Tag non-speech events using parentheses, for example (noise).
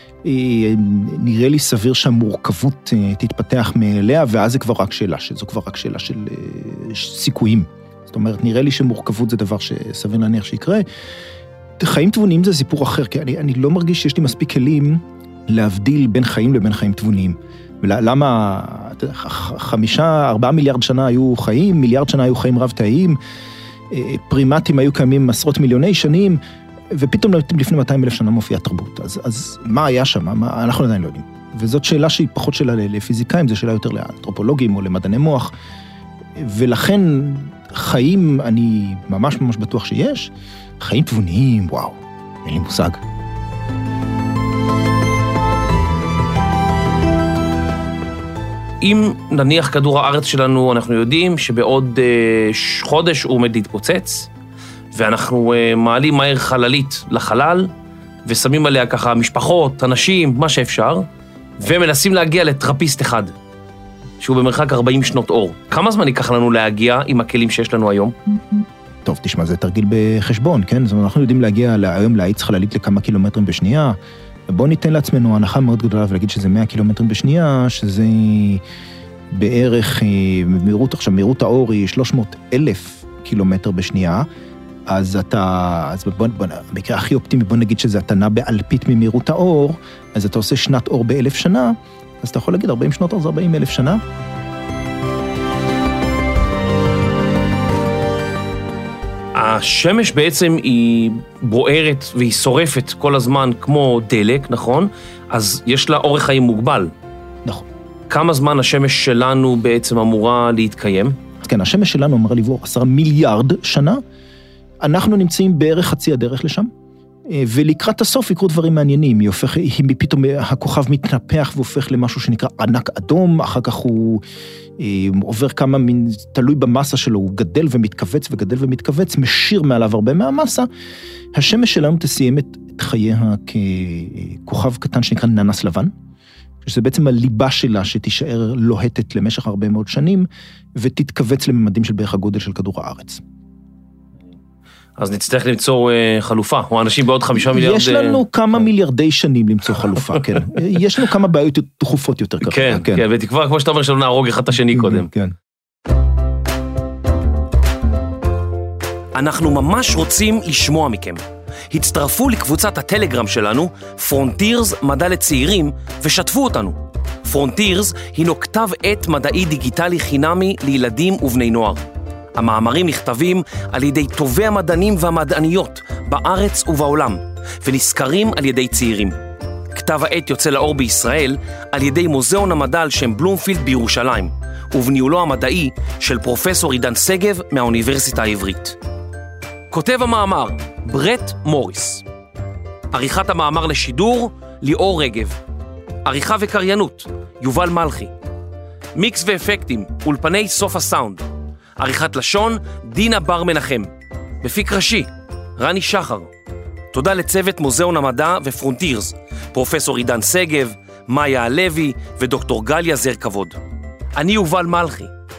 אה, נראה לי סביר שהמורכבות אה, תתפתח מאליה, ואז זה כבר רק שאלה, שזו כבר רק שאלה של סיכויים. זאת אומרת, נראה לי שמורכבות זה דבר שסביר להניח שיקרה. חיים תבוניים זה סיפור אחר, כי אני, אני לא מרגיש שיש לי מספיק כלים להבדיל בין חיים לבין חיים תבוניים. ולמה חמישה, ארבעה מיליארד שנה היו חיים, מיליארד שנה היו חיים רב-תאיים, אה, פרימטים היו קיימים עשרות מיליוני שנים, ופתאום לפני 200 אלף שנה מופיעה תרבות. אז, אז מה היה שם? מה, אנחנו עדיין לא יודעים. וזאת שאלה שהיא פחות שאלה לפיזיקאים, זו שאלה יותר לאנתרופולוגים או למדעני מוח. ולכן חיים, אני ממש ממש בטוח שיש, חיים תבוניים, וואו, אין לי מושג. אם נניח כדור הארץ שלנו, אנחנו יודעים שבעוד אה, חודש הוא עומד להתפוצץ, ואנחנו אה, מעלים מהר חללית לחלל, ושמים עליה ככה משפחות, אנשים, מה שאפשר, ומנסים להגיע לטרפיסט אחד, שהוא במרחק 40 שנות אור. כמה זמן ייקח לנו להגיע עם הכלים שיש לנו היום? טוב, תשמע, זה תרגיל בחשבון, כן? זאת אומרת, אנחנו יודעים להגיע היום להאיץ חללית לכמה קילומטרים בשנייה. בואו ניתן לעצמנו הנחה מאוד גדולה ולהגיד שזה 100 קילומטרים בשנייה, שזה בערך, אה, מהירות, עכשיו, מהירות האור היא 300 אלף קילומטר בשנייה. אז אתה, אז בוא, בוא, במקרה הכי אופטימי, בוא נגיד שזה נע באלפית ממהירות האור, אז אתה עושה שנת אור באלף שנה, אז אתה יכול להגיד 40 שנות אור זה 40 אלף שנה. השמש בעצם היא בוערת והיא שורפת כל הזמן כמו דלק, נכון? אז יש לה אורך חיים מוגבל. נכון. כמה זמן השמש שלנו בעצם אמורה להתקיים? אז כן, השמש שלנו אמורה לברור עשרה מיליארד שנה. אנחנו נמצאים בערך חצי הדרך לשם, ולקראת הסוף יקרו דברים מעניינים. היא הופך, היא פתאום הכוכב מתנפח והופך למשהו שנקרא ענק אדום, אחר כך הוא אה, עובר כמה מין, תלוי במסה שלו, הוא גדל ומתכווץ וגדל ומתכווץ, משאיר מעליו הרבה מהמסה. השמש שלנו תסיים את, את חייה ככוכב קטן שנקרא ננס לבן. שזה בעצם הליבה שלה שתישאר לוהטת למשך הרבה מאוד שנים, ותתכווץ לממדים של בערך הגודל של כדור הארץ. אז נצטרך למצוא אה, חלופה, או אנשים בעוד חמישה מיליארד... יש לנו אה... כמה מיליארדי שנים למצוא חלופה, כן. (laughs) יש לנו כמה בעיות דחופות יותר ככה. כן, כן, כן, בתקווה, כמו שאתה אומר, שלא נהרוג אחד את השני קודם. כן. אנחנו ממש רוצים לשמוע מכם. הצטרפו לקבוצת הטלגרם שלנו, פרונטירס מדע לצעירים, ושתפו אותנו. פרונטירס הינו כתב עת מדעי דיגיטלי חינמי לילדים ובני נוער. המאמרים נכתבים על ידי טובי המדענים והמדעניות בארץ ובעולם, ונזכרים על ידי צעירים. כתב העת יוצא לאור בישראל על ידי מוזיאון המדע על שם בלומפילד בירושלים, ובניהולו המדעי של פרופסור עידן שגב מהאוניברסיטה העברית. כותב המאמר, ברט מוריס. עריכת המאמר לשידור, ליאור רגב. עריכה וקריינות, יובל מלכי. מיקס ואפקטים, אולפני סוף הסאונד. עריכת לשון, דינה בר מנחם. מפיק ראשי, רני שחר. תודה לצוות מוזיאון המדע ופרונטירס, פרופסור עידן שגב, מאיה הלוי ודוקטור גליה זר כבוד. אני יובל מלכי.